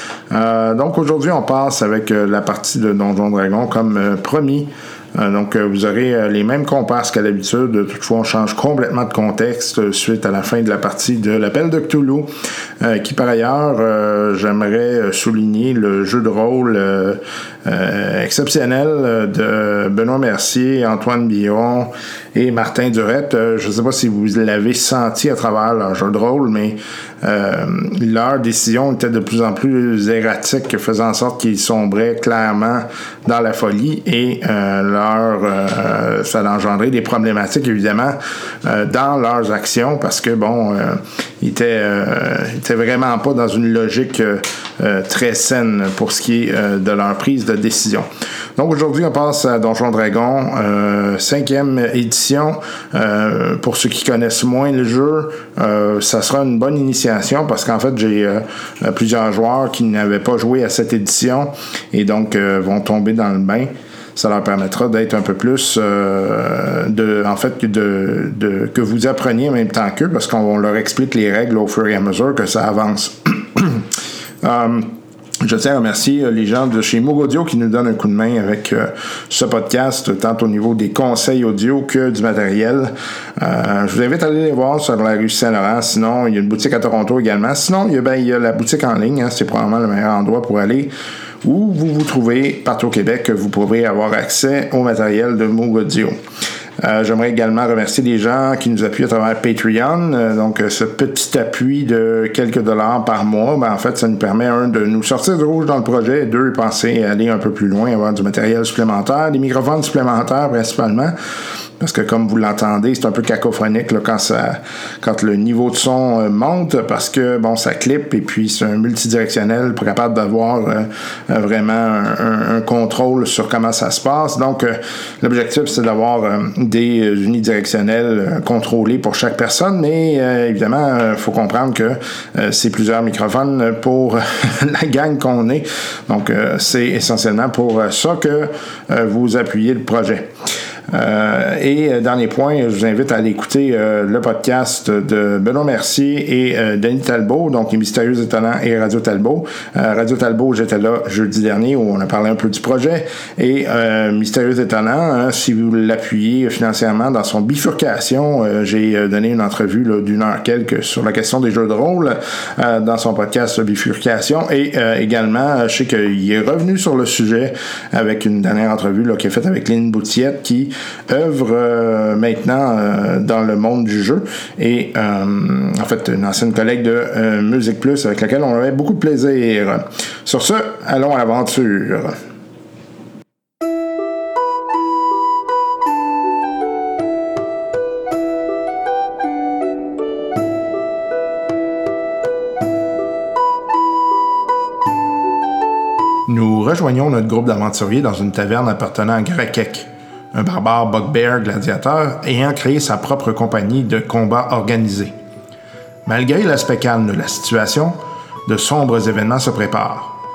Euh, donc aujourd'hui, on passe avec euh, la partie de Donjon Dragon comme euh, promis. Euh, Donc, vous aurez les mêmes comparses qu'à l'habitude. Toutefois, on change complètement de contexte euh, suite à la fin de la partie de l'appel de Cthulhu, euh, qui par ailleurs, euh, j'aimerais souligner le jeu de rôle euh, exceptionnel de Benoît Mercier, Antoine Billon et Martin Durette. Euh, Je ne sais pas si vous l'avez senti à travers leur jeu de rôle, mais euh, leur décision était de plus en plus erratique, faisant en sorte qu'ils sombraient clairement dans la folie et leur euh, ça a engendré des problématiques évidemment euh, dans leurs actions parce que bon, euh, ils étaient, euh, ils étaient, vraiment pas dans une logique euh, très saine pour ce qui est euh, de leur prise de décision. Donc aujourd'hui, on passe à Donjon Dragon, euh, cinquième édition. Euh, pour ceux qui connaissent moins le jeu, euh, ça sera une bonne initiation parce qu'en fait, j'ai euh, plusieurs joueurs qui n'avaient pas joué à cette édition et donc euh, vont tomber dans le bain ça leur permettra d'être un peu plus euh, de en fait de, de, que vous appreniez en même temps qu'eux parce qu'on leur explique les règles au fur et à mesure que ça avance. um. Je tiens à remercier euh, les gens de chez Moog Audio qui nous donnent un coup de main avec euh, ce podcast, tant au niveau des conseils audio que du matériel. Euh, je vous invite à aller les voir sur la rue Saint-Laurent. Sinon, il y a une boutique à Toronto également. Sinon, il y a, ben, il y a la boutique en ligne. Hein, C'est probablement le meilleur endroit pour aller où vous vous trouvez partout au Québec. Vous pourrez avoir accès au matériel de Moog Audio. Euh, J'aimerais également remercier les gens qui nous appuient à travers Patreon. Euh, donc, euh, ce petit appui de quelques dollars par mois, ben, en fait, ça nous permet, un, de nous sortir de rouge dans le projet, et deux, penser à aller un peu plus loin, avoir du matériel supplémentaire, des microphones supplémentaires principalement. Parce que comme vous l'entendez, c'est un peu cacophonique là, quand ça, quand le niveau de son euh, monte, parce que bon, ça clip et puis c'est un multidirectionnel pour capable d'avoir euh, vraiment un, un, contrôle sur comment ça se passe. Donc euh, l'objectif c'est d'avoir euh, des unidirectionnels euh, contrôlés pour chaque personne, mais euh, évidemment, il euh, faut comprendre que euh, c'est plusieurs microphones pour euh, la gang qu'on est. Donc, euh, c'est essentiellement pour euh, ça que euh, vous appuyez le projet. Euh, et dernier point, je vous invite à aller écouter euh, le podcast de Benoît Mercier et euh, Denis Talbot, donc les Mystérieux Étonnants et Radio Talbot. Euh, Radio Talbot, j'étais là jeudi dernier où on a parlé un peu du projet. Et euh, Mystérieux Étonnants, hein, si vous l'appuyez financièrement dans son bifurcation, euh, j'ai donné une entrevue d'une heure quelques sur la question des jeux de rôle euh, dans son podcast Bifurcation. Et euh, également, je sais qu'il est revenu sur le sujet avec une dernière entrevue qu'il a faite avec Lynn Boutiette qui œuvre euh, maintenant euh, dans le monde du jeu et euh, en fait une ancienne collègue de euh, Musique Plus avec laquelle on avait beaucoup de plaisir. Sur ce, allons à l'aventure. Nous rejoignons notre groupe d'aventuriers dans une taverne appartenant à Grekek, un barbare bugbear gladiateur ayant créé sa propre compagnie de combat organisé. Malgré l'aspect calme de la situation, de sombres événements se préparent.